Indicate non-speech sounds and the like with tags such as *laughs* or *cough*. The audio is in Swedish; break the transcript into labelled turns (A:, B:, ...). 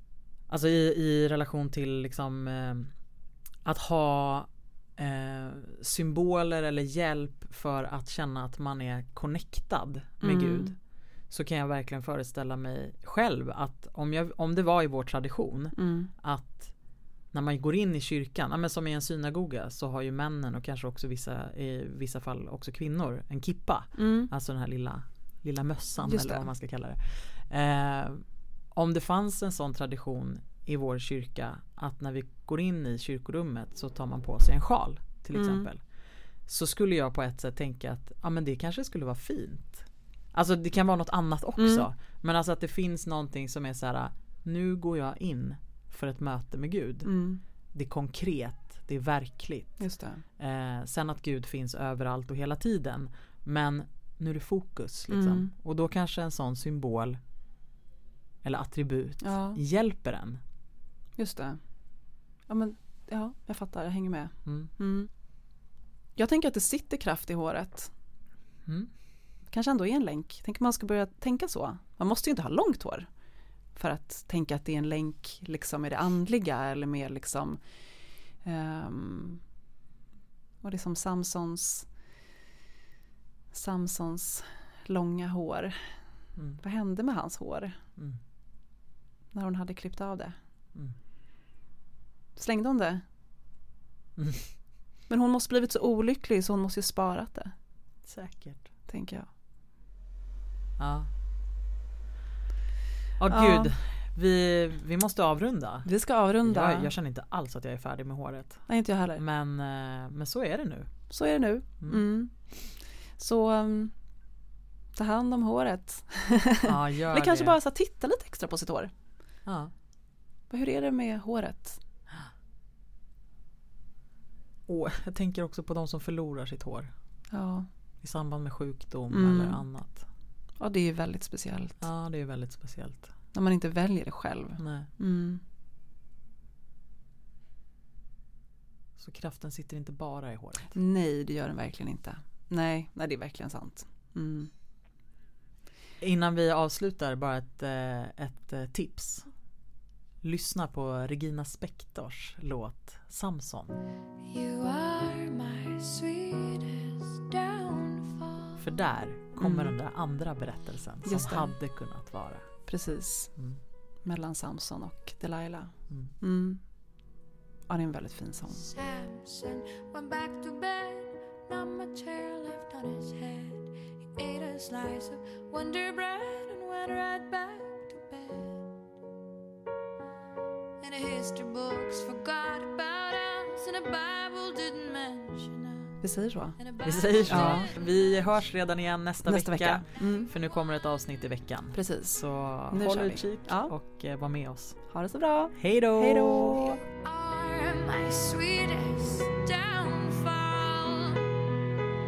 A: Alltså i, i relation till liksom eh, Att ha eh, Symboler eller hjälp för att känna att man är connectad med
B: Mm.
A: Gud Så kan jag verkligen föreställa mig själv att om, jag, om det var i vår tradition
B: Mm.
A: att när man går in i kyrkan, ja, som i en synagoga så har ju männen och kanske också vissa i vissa fall också kvinnor en kippa.
B: Mm.
A: Alltså den här lilla, lilla mössan eller vad man ska kalla det. Eh, om det fanns en sån tradition i vår kyrka att när vi går in i kyrkorummet så tar man på sig en sjal till
B: Mm.
A: exempel. Så skulle jag på ett sätt tänka att ja, men det kanske skulle vara fint. Alltså det kan vara något annat också.
B: Mm.
A: Men alltså att det finns någonting som är så här. Nu går jag in för ett möte med Gud.
B: Mm.
A: Det är konkret, det är verkligt.
B: Just det.
A: Eh, sen att Gud finns överallt och hela tiden. Men nu är det fokus liksom.
B: Mm.
A: Och då kanske en sån symbol eller attribut
B: Ja.
A: hjälper en.
B: Just det. Ja men, ja, jag fattar, jag hänger med.
A: Mm.
B: Mm. Jag tänker att det sitter kraft i håret.
A: Mm.
B: Kanske ändå är en länk. Tänk om man ska börja tänka så. Man måste ju inte ha långt hår. För att tänka att det är en länk liksom med det andliga eller med liksom um, och det är som Samsons Samsons långa hår.
A: Mm.
B: Vad hände med hans hår
A: Mm.
B: när hon hade klippt av det?
A: Mm.
B: Slängde hon det?
A: Mm. *laughs*
B: Men hon måste blivit så olycklig så hon måste ju sparat det,
A: Säkert.
B: tänker jag.
A: Ja. Åh
B: Ja.
A: gud. Vi, vi måste avrunda.
B: Vi ska avrunda.
A: Jag, jag känner inte alls att jag är färdig med håret.
B: Nej, inte jag heller.
A: Men, eh, men så är det nu.
B: Så är det nu.
A: Mm.
B: Mm. Så um, ta hand om håret.
A: Ja, *laughs* gör
B: Eller kanske
A: det.
B: bara så titta lite extra på sitt hår.
A: Ja.
B: Hur är det med håret?
A: Och jag tänker också på de som förlorar sitt hår.
B: Ja,
A: I samband med sjukdom
B: Mm.
A: eller annat.
B: Ja det är ju väldigt speciellt.
A: Ja, det är väldigt speciellt.
B: När man inte väljer det själv.
A: Nej.
B: Mm.
A: Så kraften sitter inte bara i håret.
B: Nej, det gör den verkligen inte. Nej, nej det är verkligen sant. Mm.
A: Innan vi avslutar bara ett, eh, ett eh, tips. Lyssna på Regina Spektors låt Samson.
C: You are my sweetest downfall.
A: För där kommer
B: Mm.
A: den där andra berättelsen som
B: Just det.
A: hade kunnat vara.
B: Precis,
A: Mm.
B: mellan Samson och Delilah.
A: Mm.
B: Mm. Ja, det är en väldigt fin sång.
C: Samson went back to bed, not much hair left on his head. He ate a slice of Wonder Bread and went right back to bed. And the history books forgot about us, and the Bible didn't mention.
B: Vi säger så.
A: Vi säger så.
B: Ja.
A: Vi hörs redan igen nästa,
B: Nästa
A: vecka.
B: vecka. Mm.
A: För nu kommer ett avsnitt i veckan.
B: Precis.
A: Så
B: Nu
A: håll utkik
B: Ja.
A: och eh, var med oss.
B: Ha det så bra.
A: Hej då!
B: Hej då!